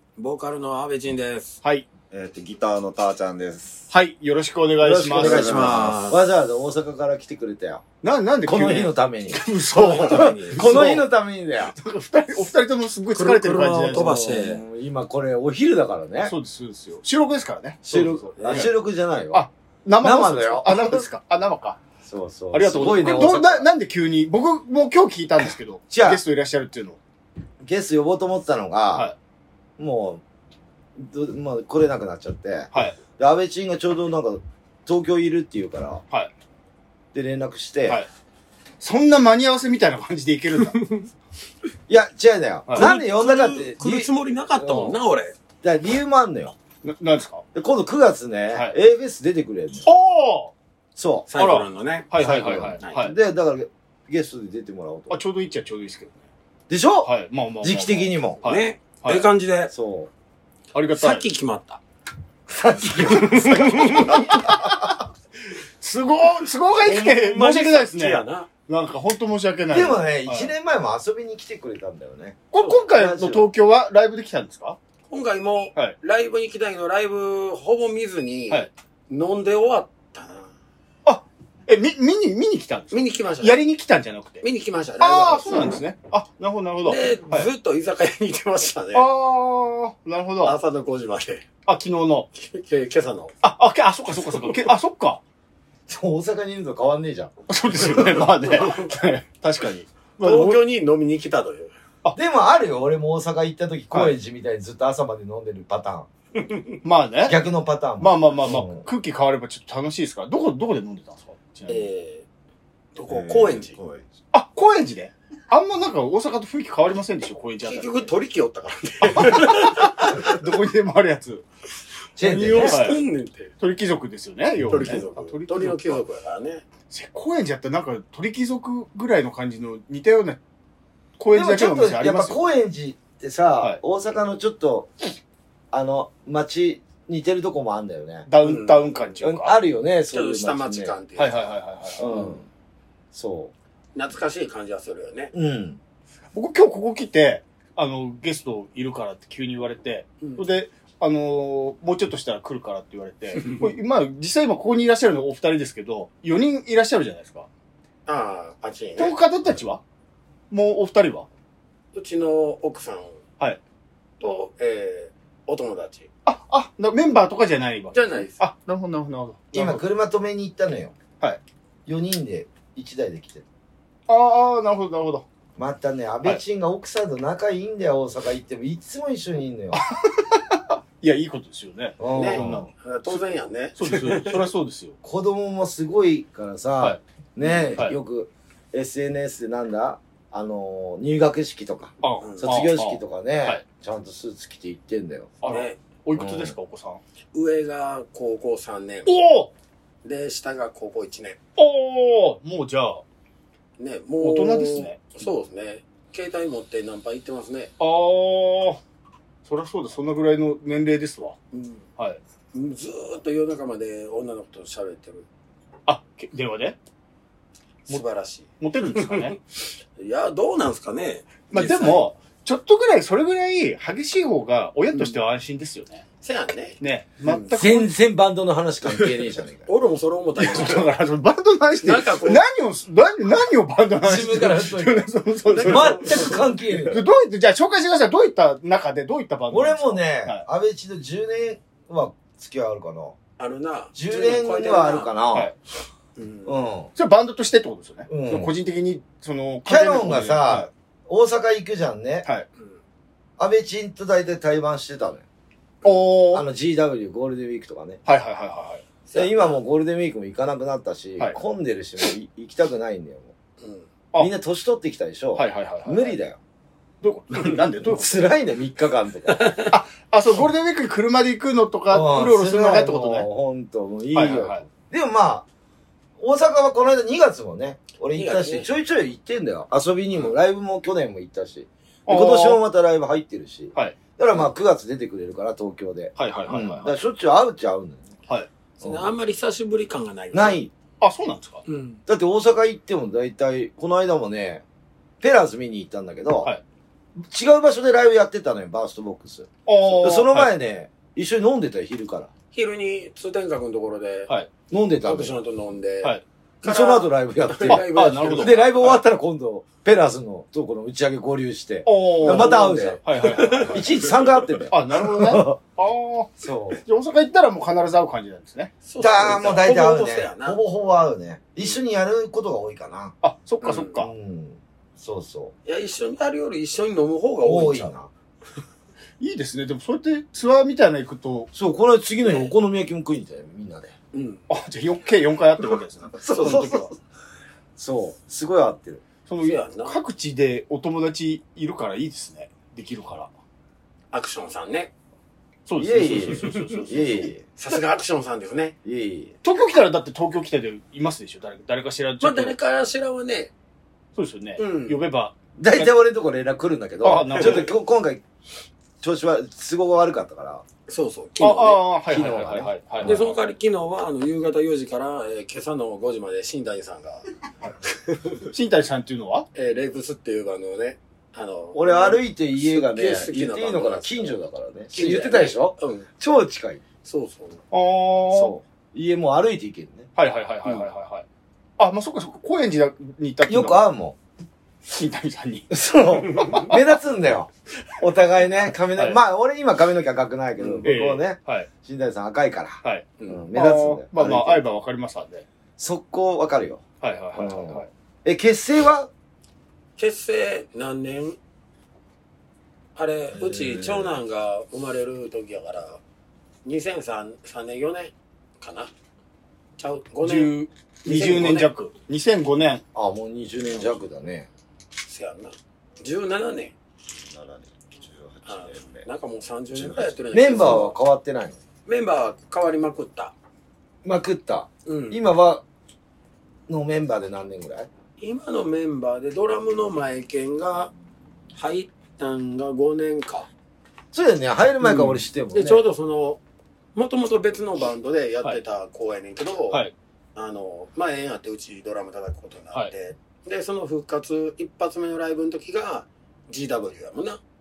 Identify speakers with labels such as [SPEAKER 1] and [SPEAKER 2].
[SPEAKER 1] ボーカルの安倍仁です。
[SPEAKER 2] はい
[SPEAKER 3] えっと、ギターのたーちゃんです。
[SPEAKER 2] はいよろしくお願いします
[SPEAKER 4] よろしくお願いし
[SPEAKER 1] ます
[SPEAKER 4] わざわざ大阪から来てくれたよ
[SPEAKER 2] ななんで急
[SPEAKER 4] こ
[SPEAKER 2] に
[SPEAKER 4] の日のために
[SPEAKER 2] 嘘お
[SPEAKER 4] この日のためにだよ
[SPEAKER 2] 二人ともすっごい疲れてる感じ
[SPEAKER 1] 車を飛ば
[SPEAKER 2] し
[SPEAKER 1] して、
[SPEAKER 4] うん今これお昼だからね
[SPEAKER 2] そうですそうですよ収録ですからね
[SPEAKER 4] 収
[SPEAKER 2] そう
[SPEAKER 4] 録
[SPEAKER 2] そうそう
[SPEAKER 4] あ収録じゃない
[SPEAKER 2] あ
[SPEAKER 4] わ
[SPEAKER 2] 生放送
[SPEAKER 4] 生だよ
[SPEAKER 2] あ生ですかあ生か
[SPEAKER 4] そうそう
[SPEAKER 2] ありがとう
[SPEAKER 4] す
[SPEAKER 2] ご
[SPEAKER 4] ご
[SPEAKER 2] ざ
[SPEAKER 4] い
[SPEAKER 2] いま
[SPEAKER 4] ね
[SPEAKER 2] す。
[SPEAKER 4] 大
[SPEAKER 2] ど
[SPEAKER 4] 阪
[SPEAKER 2] ななんで急に、僕もう今日聞いたんですけど、
[SPEAKER 4] じゃあ
[SPEAKER 2] ゲストいらっしゃるっていうの。
[SPEAKER 4] ゲスト呼ぼうと思ってたのが、
[SPEAKER 2] は
[SPEAKER 4] もう、どまあ、来れなくなっちゃって、
[SPEAKER 2] はい
[SPEAKER 4] で、安倍晋がちょうどなんか、東京いるっていうから、
[SPEAKER 2] はい
[SPEAKER 4] で、連絡して、
[SPEAKER 2] はいそんな間に合わせみたいな感じでいけるんだ。
[SPEAKER 4] い、や、違うんだよ、
[SPEAKER 2] はい
[SPEAKER 4] なんで呼んだかって、
[SPEAKER 1] 来る
[SPEAKER 4] 理
[SPEAKER 1] つもりなかったもんな、俺。
[SPEAKER 4] だから理由もあんのよ。
[SPEAKER 2] ななんですか
[SPEAKER 4] で今度9月ね、
[SPEAKER 2] はい
[SPEAKER 4] A フェス出てくれるのよ
[SPEAKER 2] お
[SPEAKER 4] そ
[SPEAKER 1] サイクロンのね。
[SPEAKER 2] はいはいはいはい。
[SPEAKER 1] はい
[SPEAKER 2] は
[SPEAKER 4] う。
[SPEAKER 2] い、
[SPEAKER 4] で、だから、ゲストで出てもらおう
[SPEAKER 2] あ
[SPEAKER 4] と。
[SPEAKER 2] ちょうどいいっちゃちょうどいいですけどね。
[SPEAKER 4] でしょ、
[SPEAKER 2] はい。まあまあまあ
[SPEAKER 4] 時期的。にも。
[SPEAKER 2] はい。
[SPEAKER 1] ね。
[SPEAKER 2] はい
[SPEAKER 1] ええ感じで。
[SPEAKER 4] そ
[SPEAKER 2] ありがた
[SPEAKER 1] さ
[SPEAKER 2] い
[SPEAKER 1] っ。き決まった。
[SPEAKER 2] すごい、すごがい ね。申し訳ないです
[SPEAKER 1] そう
[SPEAKER 2] ね。
[SPEAKER 1] やな。
[SPEAKER 2] なんか本当申し訳
[SPEAKER 4] う。
[SPEAKER 2] ない。
[SPEAKER 4] でもね、
[SPEAKER 2] はい
[SPEAKER 4] 1年前も遊びに来てくれたんだよね。
[SPEAKER 2] こ今回の東京はライブできたんですか
[SPEAKER 1] 今回も
[SPEAKER 2] はい、
[SPEAKER 1] ライブに来たけど、ライブほぼ見ずに
[SPEAKER 2] はい、
[SPEAKER 1] 飲んで終わったな。
[SPEAKER 2] え、み、見に、見に来たんです
[SPEAKER 1] 見に来ました
[SPEAKER 2] や
[SPEAKER 1] ね。
[SPEAKER 2] りに来たんじゃなくて。
[SPEAKER 1] 見に来ましたね。
[SPEAKER 2] ああ、そうなんです
[SPEAKER 1] ね。
[SPEAKER 2] ね。あ、なるほど、なるほど。
[SPEAKER 1] で、
[SPEAKER 2] はい
[SPEAKER 1] ずっと居酒屋にいてましたね。
[SPEAKER 2] ああ、なるほど。あ、
[SPEAKER 1] 朝の5時まで。
[SPEAKER 2] 昨日の。
[SPEAKER 1] け今朝の。
[SPEAKER 2] あ、あ、けあ、そっかそっかそっか。けあ、そっか。
[SPEAKER 4] 大阪にいると変わんねえじゃん。
[SPEAKER 2] そうです よね。まあね。確かに。まあ、
[SPEAKER 1] 東京に飲みに来たという。
[SPEAKER 4] でもあるよ、俺も大阪行った時、高円寺みたいにずっと朝まで飲んでるパターン。
[SPEAKER 2] まあね。
[SPEAKER 4] 逆のパターンも。
[SPEAKER 2] まあまあまあまあ
[SPEAKER 4] うん、
[SPEAKER 2] 空気変わればちょっと楽しいですから。どこ、どこで飲んでたんですかちなみに
[SPEAKER 1] えー、どこ高円寺。
[SPEAKER 3] 高円
[SPEAKER 2] あ、高円寺であんまなんか大阪と雰囲気変わりませんでしょ高円寺あ
[SPEAKER 1] 結
[SPEAKER 2] たり。
[SPEAKER 1] 局取り木おったから。
[SPEAKER 2] どこにでもあるやつ。
[SPEAKER 4] チェーン店ね
[SPEAKER 2] 何を
[SPEAKER 1] どうしてんねんって。
[SPEAKER 2] 鳥貴族ですよね、要は
[SPEAKER 1] 鳥
[SPEAKER 2] ね
[SPEAKER 1] 貴
[SPEAKER 2] あ
[SPEAKER 1] 族。
[SPEAKER 2] 鳥
[SPEAKER 1] 鳥の
[SPEAKER 2] 貴
[SPEAKER 1] 貴
[SPEAKER 2] 族。
[SPEAKER 1] 族やからね。
[SPEAKER 2] せ高円寺やったらなんか鳥貴族ぐらいの感じの似たような高
[SPEAKER 4] で
[SPEAKER 2] 円寺
[SPEAKER 4] も
[SPEAKER 2] だ
[SPEAKER 4] ち
[SPEAKER 2] け
[SPEAKER 4] ょ
[SPEAKER 2] の
[SPEAKER 4] っと、
[SPEAKER 2] 店あり
[SPEAKER 4] やっ
[SPEAKER 2] ま
[SPEAKER 4] ぱ
[SPEAKER 2] すよ。
[SPEAKER 4] 高円寺って
[SPEAKER 2] はい
[SPEAKER 4] さ、大阪のちょっと、あの、街、似てるとこもあんだよね。
[SPEAKER 2] ダウンタウン感っていうか。
[SPEAKER 4] あるよね、
[SPEAKER 1] ち
[SPEAKER 4] そう
[SPEAKER 1] ょっ
[SPEAKER 4] いう
[SPEAKER 1] と
[SPEAKER 4] 街ね
[SPEAKER 1] 下町感っていうか。
[SPEAKER 2] はいはいはいはいはい。
[SPEAKER 4] うん。そ
[SPEAKER 1] 懐かしい感じはするよね。
[SPEAKER 4] う。うん。
[SPEAKER 2] 僕今日ここ来て、あの、ゲストいるからって急に言われて、それで、あのーもうちょっとしたら来るからって言わ れて、これまあ、実際今ここにいらっしゃるのお二人ですけど、4人いらっしゃるじゃないですか。
[SPEAKER 1] ああ、あっちに
[SPEAKER 2] この
[SPEAKER 1] ね。
[SPEAKER 2] 方たちはもうお二人は
[SPEAKER 1] うちの奥さん。
[SPEAKER 2] はい
[SPEAKER 1] と、えー、お友達。
[SPEAKER 2] あ、あ、なメンバーとかじゃないわ
[SPEAKER 1] じ
[SPEAKER 2] け。
[SPEAKER 1] ゃないです。
[SPEAKER 2] あ、なるほど、なるほど、なるほど。な
[SPEAKER 4] 今、
[SPEAKER 2] るほ
[SPEAKER 4] 車止めに行ったのよ。
[SPEAKER 2] はい。
[SPEAKER 4] 4人で、1台で来てる。
[SPEAKER 2] どあーあー、なるほど、なるほど。
[SPEAKER 4] またね、安倍晋が奥さんと仲いいんだよ、大阪行っても。いつも一緒にいんのよ。
[SPEAKER 2] いや、いいことですよね。
[SPEAKER 4] うん
[SPEAKER 1] ね
[SPEAKER 2] そんなの。
[SPEAKER 1] 当然やんね。
[SPEAKER 2] そうです、 そりゃそうですよ。
[SPEAKER 4] 子供もすごいからさ、
[SPEAKER 2] は
[SPEAKER 4] ねえ、
[SPEAKER 2] はい
[SPEAKER 4] よく SNS でなんだあのー入学式とか
[SPEAKER 2] あ
[SPEAKER 1] うん
[SPEAKER 4] 卒業式と
[SPEAKER 2] か。
[SPEAKER 4] かね、
[SPEAKER 2] はい
[SPEAKER 4] ちゃんとスーツ着て行ってんだよ
[SPEAKER 2] あら
[SPEAKER 1] ね、
[SPEAKER 2] おいくつですか、お子さん。
[SPEAKER 1] 上が高校3年。
[SPEAKER 2] おお
[SPEAKER 1] で、下が高校1年。
[SPEAKER 2] おおもうじゃあ、
[SPEAKER 1] ね、もう。
[SPEAKER 2] 大人ですね。
[SPEAKER 1] そうですね。携帯持ってナンパ行ってますね。
[SPEAKER 2] ああ、そりゃそうだ、そんなぐらいの年齢ですわ。
[SPEAKER 1] うん。
[SPEAKER 2] はい。
[SPEAKER 1] ずーっと夜中まで女の子と喋ってる。
[SPEAKER 2] あ、け電話で
[SPEAKER 1] 素晴らし
[SPEAKER 2] モテるんですかね
[SPEAKER 1] い。いや、どうなんすかね。
[SPEAKER 2] まあで
[SPEAKER 1] 実際、
[SPEAKER 2] も、ちょっとぐらい、それぐらい激しい方が、親としては安心ですよね。
[SPEAKER 1] せやんね。
[SPEAKER 2] ね。
[SPEAKER 1] うん
[SPEAKER 2] 全
[SPEAKER 4] 全然バンドの話関係ねえじゃねえか
[SPEAKER 1] 俺もそれ思ったけど。
[SPEAKER 2] だから、そのバンドの話で
[SPEAKER 1] なんかこ、う
[SPEAKER 2] 何を、何何をバンドの話で。
[SPEAKER 4] 自分から振っとい
[SPEAKER 2] そうそうそう
[SPEAKER 1] なんか
[SPEAKER 4] 全く関係ねえ
[SPEAKER 2] どういった、じゃあ紹介してください。どういった中で、どういったバンド
[SPEAKER 4] 俺もね、
[SPEAKER 2] は
[SPEAKER 4] 安
[SPEAKER 2] い
[SPEAKER 4] 倍晋と10年は付き合いあるかな
[SPEAKER 1] あるな。
[SPEAKER 4] 10年はあるか
[SPEAKER 1] な。
[SPEAKER 4] な、
[SPEAKER 2] はい
[SPEAKER 1] うん
[SPEAKER 4] うん
[SPEAKER 2] それバンドとしてってことですよね。
[SPEAKER 4] うん
[SPEAKER 2] 個人的に、その、
[SPEAKER 4] キャノンがさ、大阪行くじゃんね
[SPEAKER 2] はい、はい。
[SPEAKER 4] 安倍晋と大体対バンしてたのよ
[SPEAKER 2] おー。
[SPEAKER 4] あ
[SPEAKER 2] はい
[SPEAKER 4] の GW ゴールデンウィークとかね
[SPEAKER 2] はいはいはいはい。
[SPEAKER 1] せや
[SPEAKER 4] で今もうゴールデンウィークも行かなくなったし、
[SPEAKER 2] はい
[SPEAKER 4] 混んでるしもうい行きたくないんだよも
[SPEAKER 1] うん
[SPEAKER 2] あ
[SPEAKER 4] うみんな年取ってきたでしょ、
[SPEAKER 2] はいはいはいはい。
[SPEAKER 4] 無理だ よ
[SPEAKER 2] どういうこと。なんでどういうこと
[SPEAKER 4] 辛いね3日間とか
[SPEAKER 2] あ、そう、ゴールデンウィークに車で行くのとか、 うろうろするのねってことね。
[SPEAKER 4] ホントもういいよ、
[SPEAKER 2] はいはいはい
[SPEAKER 4] でもまあ大阪はこの間2月もね俺行った
[SPEAKER 1] 2月
[SPEAKER 4] し、
[SPEAKER 1] ね
[SPEAKER 4] ちょいちょい行ってんだよ遊びにもライブも去年も行ったしで
[SPEAKER 2] あー
[SPEAKER 4] 今年もまたライブ入ってるし、
[SPEAKER 2] はい
[SPEAKER 4] だからまあ9月出てくれるから、東京で。
[SPEAKER 2] はいはいはい
[SPEAKER 4] うんだか
[SPEAKER 2] はい。
[SPEAKER 4] らしょっちゅう会うっちゃ会うんだよね
[SPEAKER 1] そのあんまり久しぶり感がない。
[SPEAKER 4] な。い。
[SPEAKER 2] あ、そうなんですか
[SPEAKER 1] うん。
[SPEAKER 4] だって大阪行っても大体、この間もね、ペラーズ見に行ったんだけど、
[SPEAKER 2] はい
[SPEAKER 4] 違う場所でライブやってたのよ、バーストボックス。
[SPEAKER 2] あー
[SPEAKER 4] その
[SPEAKER 2] はい
[SPEAKER 4] 前ね、一緒に飲んでたよ、昼から。
[SPEAKER 1] 昼に通天閣のところで、
[SPEAKER 2] はい
[SPEAKER 4] 飲んでた
[SPEAKER 1] ア
[SPEAKER 4] ん
[SPEAKER 1] ク
[SPEAKER 4] だ
[SPEAKER 1] シ
[SPEAKER 4] よ。
[SPEAKER 1] ョンと飲んで、
[SPEAKER 2] はい
[SPEAKER 4] でその後ライブやって。
[SPEAKER 1] ライブやって
[SPEAKER 2] ああなるほど
[SPEAKER 4] で、ライブ終わったら今度、ペラーズのところの打ち上げ合流して、
[SPEAKER 2] おー
[SPEAKER 4] また会うじゃん。
[SPEAKER 2] はいはいはいはい
[SPEAKER 4] いちいち参加あってんだよ。
[SPEAKER 2] あ、なるほどね。ああ。
[SPEAKER 4] そう。
[SPEAKER 2] じゃあ大阪行ったらもう必ず会う感じなんですね。
[SPEAKER 1] そうそう
[SPEAKER 4] だーもう大体合うね
[SPEAKER 1] ほぼほぼそうや。な
[SPEAKER 4] ほぼほぼ合うね。一緒にやることが多いかな。
[SPEAKER 2] あ、そっかそっか。
[SPEAKER 4] うん。そうそ
[SPEAKER 1] いや、一緒にやるより一緒に飲む
[SPEAKER 4] う。
[SPEAKER 1] 方が多
[SPEAKER 4] 多
[SPEAKER 1] い
[SPEAKER 4] い
[SPEAKER 1] じゃん。
[SPEAKER 4] な。
[SPEAKER 2] いいですね。でもそうやってツアーみたいなの行くと、
[SPEAKER 4] そう、この間次の日お好み焼きも食いに行ったよ、みんなで。
[SPEAKER 1] うん。
[SPEAKER 2] あ、じゃあ余計4回会ってるわけですね。
[SPEAKER 4] そう
[SPEAKER 2] の時は。
[SPEAKER 4] そう。すごい合ってる。
[SPEAKER 2] そ
[SPEAKER 1] そうやな
[SPEAKER 2] の各地でお友達いるからいいですね。できるから。
[SPEAKER 1] アクションさんね。
[SPEAKER 2] そう
[SPEAKER 4] いえい
[SPEAKER 2] で
[SPEAKER 4] え
[SPEAKER 2] すね。そうそうそうそう
[SPEAKER 4] いえいえ
[SPEAKER 1] さすがアクションさんで すね。
[SPEAKER 4] いえいえ。
[SPEAKER 2] 東京来たらだって東京来たでいますでしょ誰か誰かしらちょ
[SPEAKER 1] まあ
[SPEAKER 2] っと、
[SPEAKER 1] 誰かしらはね、
[SPEAKER 2] そうですよね、
[SPEAKER 1] うん
[SPEAKER 2] 呼べば
[SPEAKER 4] 大体俺のとこ連絡来るんだけど
[SPEAKER 2] あな、る
[SPEAKER 4] ち
[SPEAKER 2] ほ
[SPEAKER 4] ょっと
[SPEAKER 2] ど
[SPEAKER 4] 今日今回、調子は、都合が悪かったから、
[SPEAKER 1] そうそう、
[SPEAKER 2] あ
[SPEAKER 1] 昨日
[SPEAKER 2] あはいはいはいはいはいはい
[SPEAKER 1] ね。で、その代わり昨日は、あの、夕方4時から、えー今朝の5時まで新谷さんが、
[SPEAKER 2] 新谷さんっていうのは
[SPEAKER 1] えーレイプスっていうバンドをね、あの、
[SPEAKER 4] 俺歩いて家がね
[SPEAKER 1] す、っげえ
[SPEAKER 4] 言
[SPEAKER 1] 好
[SPEAKER 4] って
[SPEAKER 1] きない
[SPEAKER 4] い
[SPEAKER 1] バン
[SPEAKER 4] の
[SPEAKER 1] ド
[SPEAKER 4] か
[SPEAKER 1] な
[SPEAKER 4] なん
[SPEAKER 1] ですよ
[SPEAKER 4] 近所だからね。
[SPEAKER 1] 近所
[SPEAKER 4] 言
[SPEAKER 1] や
[SPEAKER 4] っ
[SPEAKER 1] ね
[SPEAKER 4] てたでしょ
[SPEAKER 1] うん。
[SPEAKER 4] 超近い。
[SPEAKER 1] そうそう。
[SPEAKER 2] ああ
[SPEAKER 4] そう。家もう歩いて行けるね。
[SPEAKER 2] はいはいはいはいはいはいはいあまあそっかそっか高円寺に行ったってい
[SPEAKER 4] よ
[SPEAKER 2] うの
[SPEAKER 4] く
[SPEAKER 2] は
[SPEAKER 4] 会うもん。
[SPEAKER 2] 新谷さんに
[SPEAKER 4] そう。目立つんだよ。お互いね、髪の
[SPEAKER 2] は
[SPEAKER 4] 毛。
[SPEAKER 2] い
[SPEAKER 4] まあ、俺今髪の毛赤くないけど、
[SPEAKER 1] うん
[SPEAKER 4] 向こうね、
[SPEAKER 2] はい
[SPEAKER 4] 新大さん赤いから。
[SPEAKER 2] はい
[SPEAKER 4] うん、目立つんだよ。
[SPEAKER 2] あーまあまあ
[SPEAKER 4] 歩
[SPEAKER 2] 会
[SPEAKER 4] い
[SPEAKER 2] え
[SPEAKER 4] て
[SPEAKER 2] ばわかりますわね
[SPEAKER 4] 速攻わかるよ。
[SPEAKER 2] はいはいはいはいはい
[SPEAKER 4] え、結成は
[SPEAKER 1] 結成何年あれ、うち長男が生まれる時やから、2003 3年4年かなちゃう、5年
[SPEAKER 2] 10 20年弱2005年
[SPEAKER 4] あ、もう20年弱だね。
[SPEAKER 1] せやんな。17年。
[SPEAKER 3] 7年、18
[SPEAKER 1] あ
[SPEAKER 3] 年目。
[SPEAKER 1] なんかもう30年ぐらいやってるんや
[SPEAKER 4] メ
[SPEAKER 1] けど
[SPEAKER 4] ンバーは変わってないの
[SPEAKER 1] メンバーは変わりまくった。
[SPEAKER 4] まくった。
[SPEAKER 1] うん。
[SPEAKER 4] 今は、のメンバーで何年ぐらい
[SPEAKER 1] 今のメンバーでドラムの前剣が入ったんが5年か。
[SPEAKER 4] そうだよね。入る前から俺知ってるもんね。
[SPEAKER 1] で、ちょうどその、もともと別のバンドでやってた子やねんけど、
[SPEAKER 2] はい
[SPEAKER 1] あの、まあ、縁あってうちドラム叩くことになって、で、その復活、一発目のライブの時が GW やもんな。